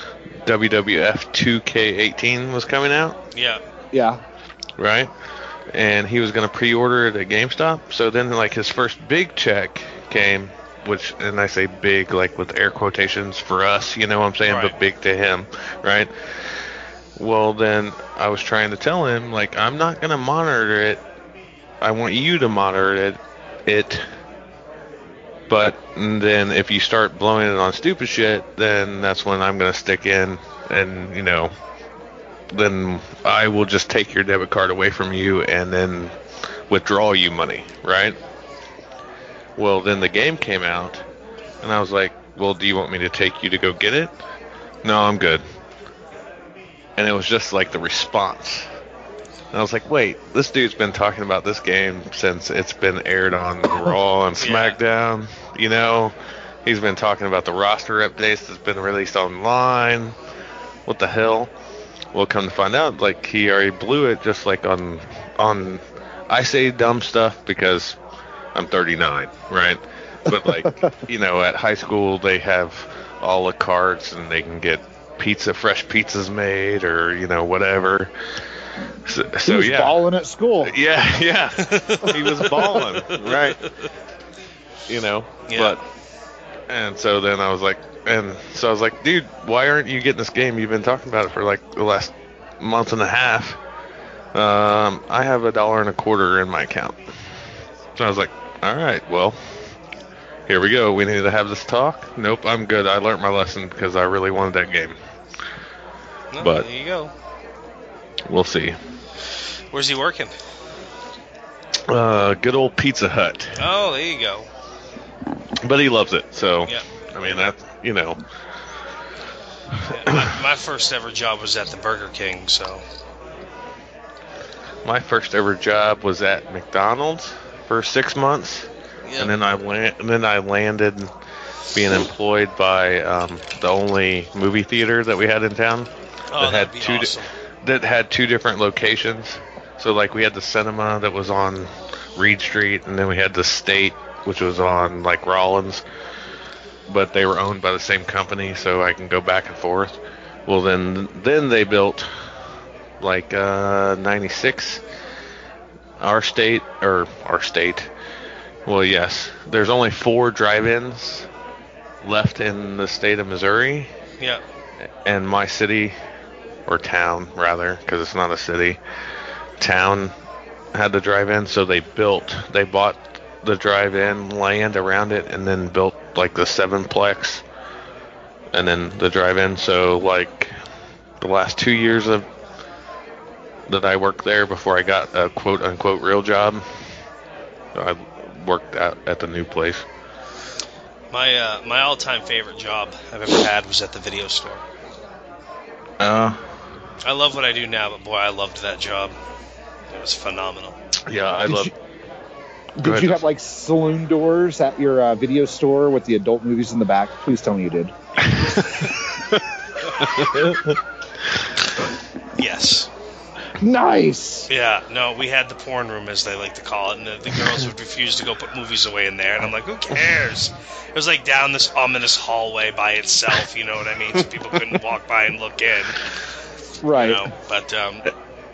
WWF 2K18 was coming out yeah yeah. right? And he was going to pre-order it at GameStop. So then, like his first big check came, which, and I say big, like with air quotations for us, you know what I'm saying, Right. but big to him, right? Well, then I was trying to tell him, like, I'm not going to monitor it. I want you to monitor it. It. But then if you start blowing it on stupid shit, then that's when I'm going to stick in and, you know, then I will just take your debit card away from you and then withdraw you money, right? Well, then the game came out, and I was like, well, do you want me to take you to go get it? No, I'm good. And it was just like the response. And I was like, wait, this dude's been talking about this game since it's been aired on Raw and Yeah. SmackDown. You know, he's been talking about the roster updates that's been released online. What the hell? Well, come to find out, like he already blew it just like on on. I say dumb stuff because I'm 39, right? But like you know, at high school they have all the carts and they can get pizza, fresh pizzas made, or you know whatever. So, He so was yeah, balling at school. yeah, yeah, he was balling, right? You know, Yeah. but and so then I was like, and so I was like, dude, why aren't you getting this game? You've been talking about it for like the last month and a half. Um, I have a dollar and a quarter in my account. So I was like, all right, well, Here we go. We need to have this talk. Nope, I'm good. I learned my lesson because I really wanted that game. No, But- there you go. We'll see. Where's he working? Uh, good old Pizza Hut. Oh, there you go. But he loves it, so Yeah. I mean that you know. My, my first ever job was at the Burger King, so My first ever job was at McDonald's for six months, yeah. and then I land, and then I landed being employed by um, the only movie theater that we had in town oh, that had two di- that had two different locations. So like we had the cinema that was on Reed Street, and then we had the State, which was on like Rollins, but they were owned by the same company, so I can go back and forth. Well, then then they built like uh, '96 our state or our state. Well, yes, there's only four drive-ins left in the state of Missouri Yeah. and my city or town rather because it's not a city town had the drive-in so they built they bought the drive-in land around it and then built like the sevenplex and then the drive-in so like the last two years of that I worked there before I got a quote unquote real job I worked at, at the new place My uh, my all time favorite job I've ever had was at the video store. uh I love what I do now, but boy, I loved that job. It was phenomenal. yeah I love you- Go Did ahead, you have like saloon doors at your uh, video store with the adult movies in the back? Please tell me you did. Yes. Nice. Yeah. No, we had the porn room, as they like to call it, and the, the girls would refuse to go put movies away in there, and I'm like, who cares? It was like down this ominous hallway by itself. You know what I mean? So people couldn't walk by and look in. Right. You know, but um,